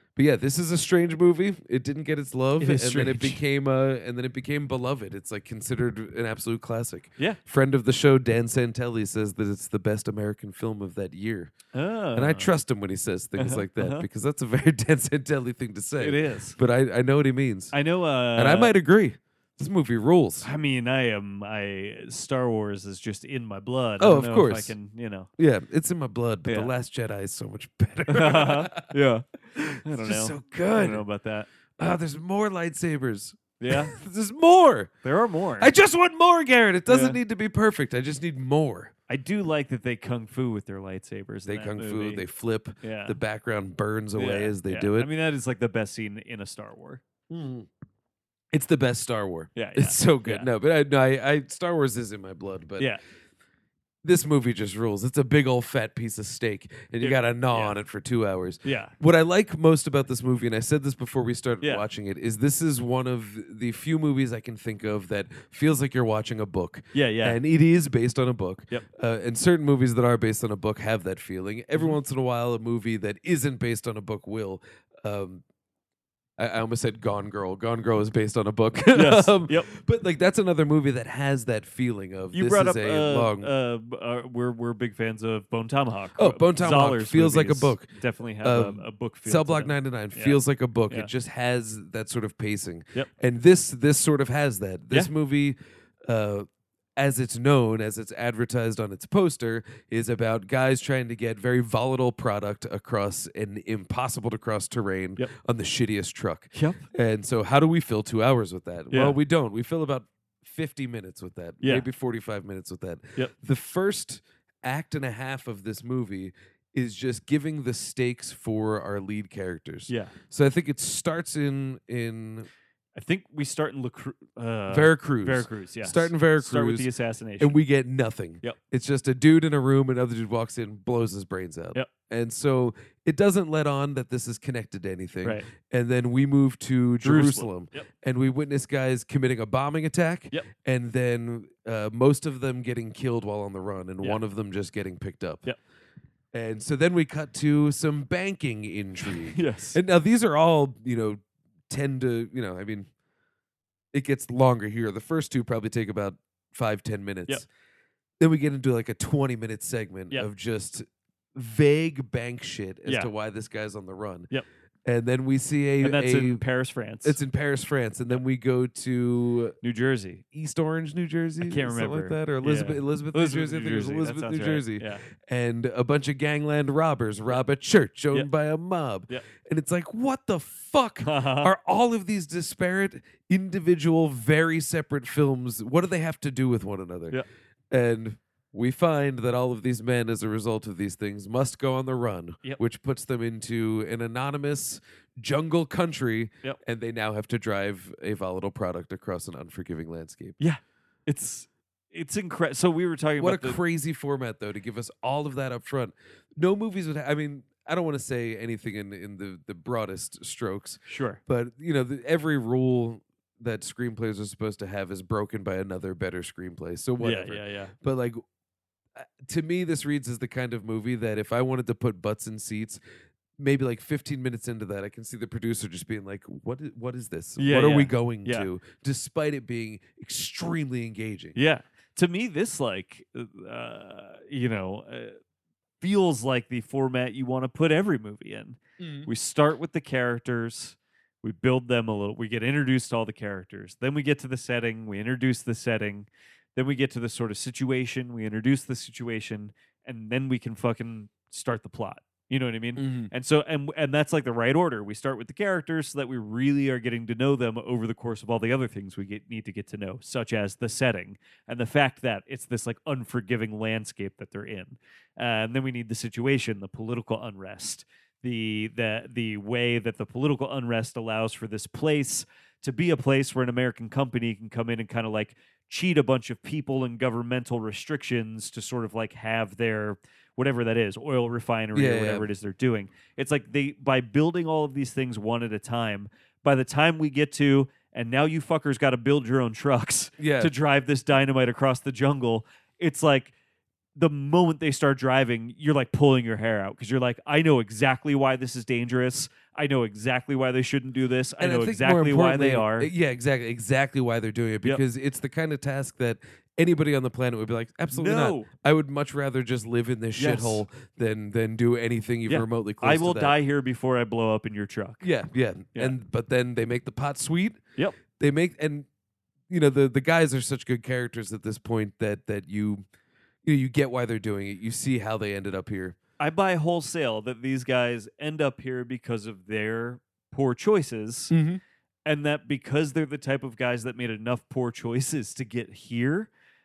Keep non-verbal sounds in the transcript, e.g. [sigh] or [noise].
But yeah, this is a strange movie. It didn't get its love, It and is then it strange. [laughs] became uh, and then it became beloved. It's like considered an absolute classic. Yeah. Friend of the show Dan Santelli says that it's the best American film of that year, oh, and I trust him when he says things Uh-huh, like that uh-huh. because that's a very [laughs] Dan Santelli thing to say. it is. But I, I know what he means, I know. Uh, and I might agree. This movie rules. I mean, I am. I Star Wars is just in my blood. I Oh, don't of know if course. I can, you know. Yeah, it's in my blood, but Yeah. The Last Jedi is so much [laughs] better. [laughs] I yeah. don't just know. So I good. don't know about that. Oh, there's more lightsabers. Yeah. [laughs] there's more. there are more. I just want more, Garrett. It doesn't Yeah. need to be perfect. I just need more. I do like that they kung fu with their lightsabers. in They that kung fu, movie. they flip, yeah. the background burns away Yeah, as they yeah. do it. I mean, that is like the best scene in a Star Wars. Mm. It's the best Star Wars. hmm. Yeah. It's so good. yeah. No, but I, no, I, I Star Wars is in my blood, but yeah. this movie just rules. It's a big old fat piece of steak, and you It- got to gnaw yeah. on it for two hours. Yeah. What I like most about this movie, and I said this before we started Yeah. watching it, is this is one of the few movies I can think of that feels like you're watching a book. Yeah. Yeah. and it is based on a book. Yep. Uh, and certain movies that are based on a book have that feeling. Every Mm-hmm. once in a while, a movie that isn't based on a book will. Um, I, I almost said Gone Girl. Gone Girl is based on a book. [laughs] yes. Um, yep. But like that's another movie that has that feeling of You this brought is up a uh, long. uh, b- uh, we're we're big fans of Bone Tomahawk. Oh, Uh, Bone Tomahawk Zoller's feels like a movies book. Definitely have Um, a, a book feel. Cell to Block them. 99 Yeah. feels like a book. Yeah. It just has that sort of pacing. Yep. And this this sort of has that. This Yeah. movie uh as it's known, as it's advertised on its poster, is about guys trying to get very volatile product across an impossible to cross terrain Yep. on the shittiest truck. Yep. And so, how do we fill two hours with that? Yeah. Well, we don't. We fill about 50 minutes with that, Yeah. maybe 45 minutes with that. Yep. The first act and a half of this movie is just giving the stakes for our lead characters. Yeah. So I think it starts in in I think we start in La Cru- uh, Veracruz. Veracruz. Yeah. Start in Veracruz. Start with the assassination. and we get nothing. Yep. It's just a dude in a room, another dude walks in, blows his brains out. Yep. And so it doesn't let on that this is connected to anything. [laughs] right. And then we move to Jerusalem. Yep. and we witness guys committing a bombing attack Yep. and then uh, most of them getting killed while on the run and Yeah. one of them just getting picked up Yep. and so then we cut to some banking intrigue Yes. and now these are all you know tend to you know i mean it gets longer here the first two probably take about five ten minutes then we get into like a 20 minute segment Yep. of just vague bank shit as Yeah. to why this guy's on the run Yep. and then we see a. and that's a- in Paris, France. it's in Paris, France, and then we go to New Jersey, East Orange, New Jersey. I can't something like remember. that, or Elizabeth, Yeah. Elizabeth, Elizabeth, New Jersey. I New think it was Jersey. that Elizabeth, sounds New right. Jersey Yeah. and a bunch of gangland robbers rob a church owned Yeah. by a mob. Yeah. Uh-huh. And it's like, what the fuck [laughs] are all of these disparate, individual, very separate films? What do they have to do with one another? Yeah. And we find that all of these men, as a result of these things, must go on the run, Yep. which puts them into an anonymous jungle country, Yep. and they now have to drive a volatile product across an unforgiving landscape. It's it's incredible. So we were talking What a about the, crazy format, though, to give us all of that up front. No movies would. Ha- I mean, I don't want to say anything in in the the broadest strokes, sure. but you know, the, every rule that screenplays are supposed to have is broken by another better screenplay. So whatever. Yeah, yeah, yeah. But like, uh, to me, this reads as the kind of movie that if I wanted to put butts in seats. Maybe like 15 minutes into that, I can see the producer just being like, "What? i- What is this? Yeah, what are we yeah, going yeah. to?" Despite it being extremely engaging. Yeah. To me, this like, uh, you know, uh, feels like the format you want to put every movie in. We start with the characters. We build them a little. We get introduced to all the characters. Then we get to the setting. We introduce the setting. Then we get to the sort of situation. We introduce the situation, and then we can fucking start the plot. You know what I mean? Mhm. And so and and that's like the right order. We start with the characters so that we really are getting to know them over the course of all the other things we get need to get to know, such as the setting and the fact that it's this like unforgiving landscape that they're in. Uh, and then we need the situation, the political unrest, the the the way that the political unrest allows for this place to be a place where an American company can come in and kind of like cheat a bunch of people and governmental restrictions to sort of like have their whatever that is, oil refinery Yeah, or yeah. whatever it is they're doing. It's like they by building all of these things one at a time, by the time we get to and now you fuckers got to build your own trucks Yeah. to drive this dynamite across the jungle. It's like the moment they start driving, you're like pulling your hair out because you're like, I know exactly why this is dangerous. I know exactly why they shouldn't do this. I And know think more exactly why they are. importantly- eh, Yeah, exactly. Exactly why they're doing it Yep. because it's the kind of task that anybody on the planet would be like, absolutely not. no, I would much rather just live in this Yes. shithole than than do anything even Yeah. remotely close. I to will that. die here before I blow up in your truck. Yeah, yeah, Yeah. And but then they make the pot sweet. Yep. They make and you know the the guys are such good characters at this point that that you you know, you get why they're doing it. You see how they ended up here. I buy wholesale that these guys end up here because of their poor choices. Mm-hmm. and that because they're the type of guys that made enough poor choices to get here